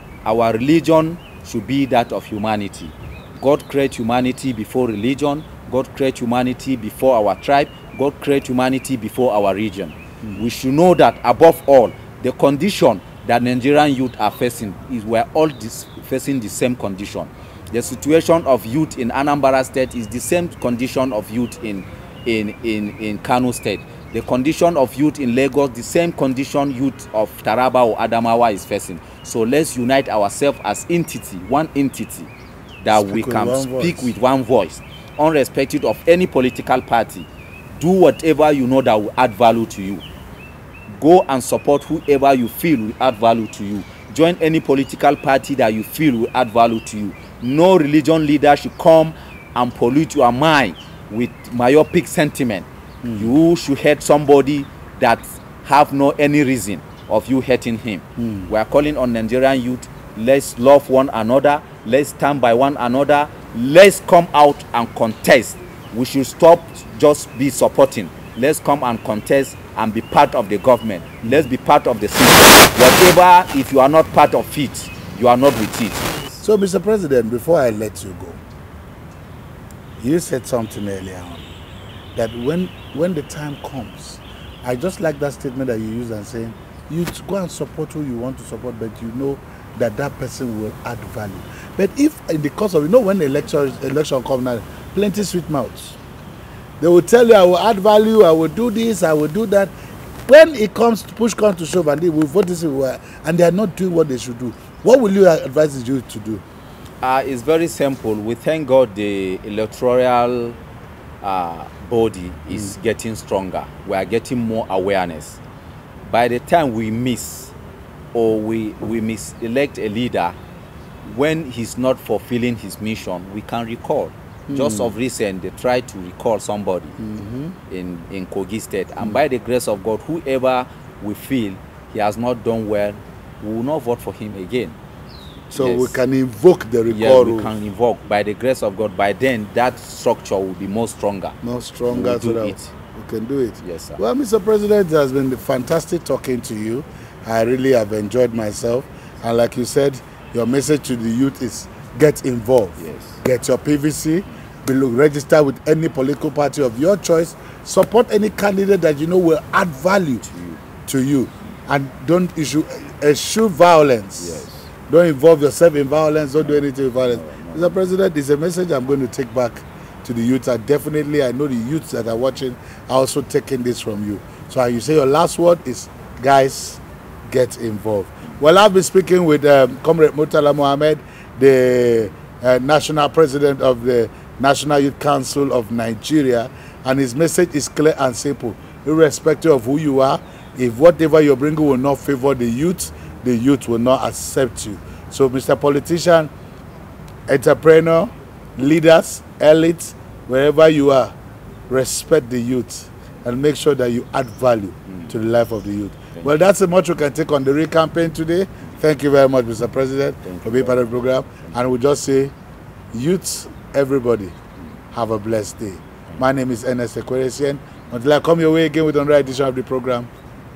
our religion should be that of humanity. God created humanity before religion. God created humanity before our tribe. God created humanity before our region. We should know that above all, the condition that Nigerian youth are facing is we're all dis- facing the same condition. The situation of youth in Anambra State is the same condition of youth in in in in Kano State. The condition of youth in Lagos, the same condition youth of Taraba or Adamawa is facing. So let's unite ourselves as entity, one entity, that Speak we can speak voice. with one voice, unrespected of any political party. Do whatever you know that will add value to you. Go and support whoever you feel will add value to you. Join any political party that you feel will add value to you. No religion leader should come and pollute your mind with myopic sentiment. You should hate somebody that have no any reason of you hating him. We are calling on Nigerian youth. Let's love one another. Let's stand by one another. Let's come out and contest. We should stop just be supporting. Let's come and contest and be part of the government. Let's be part of the system. Whatever, if you are not part of it, you are not with it. So, Mr. President, before I let you go, you said something earlier on that when when the time comes, I just like that statement that you used and saying you go and support who you want to support, but you know that that person will add value. But if in the course of you know when the election election comes now, plenty sweet mouths. They will tell you I will add value, I will do this, I will do that. When it comes to push comes to shove and they will vote this way, and they are not doing what they should do, what will you advise you to do? Uh, it's very simple. We thank God the electoral uh, body is getting stronger. We are getting more awareness. By the time we miss or we, we miselect a leader, when he's not fulfilling his mission, we can recall. Just hmm. of recent, they tried to recall somebody mm-hmm. in, in Kogi State. And by the grace of God, whoever we feel he has not done well, we will not vote for him again. So Yes. we can invoke the Yes, recall we can invoke by the grace of God. By then, that structure will be more stronger. more stronger We'll so do that it. we can do it. Yes, sir. Well, Mr. President, it has been fantastic talking to you. I really have enjoyed myself. And like you said, your message to the youth is get involved. Yes. Get your PVC, be register with any political party of your choice, support any candidate that you know will add value to you. To you. And don't issue eschew violence. Yes. Don't involve yourself in violence. Don't do anything with violence. Mr. President, it's a message I'm going to take back to the youth. And definitely, I know the youths that are watching are also taking this from you. So, you say your last word is, guys, get involved. Well, I've been speaking with um, Comrade Murtala Mohammed, the uh, national president of the National Youth Council of Nigeria, and his message is clear and simple. Irrespective of who you are, if whatever you're bringing will not favor the youth, the youth will not accept you. So, Mr. Politician, entrepreneur, leaders, elites, wherever you are, respect the youth and make sure that you add value to the life of the youth. well, that's as much we can take on the RE campaign today. Thank you very much, Mr. President, for being part of the program. And we just say, youths, everybody, have a blessed day. My name is Ernest Equeresian. Until I come your way again with another edition of the program,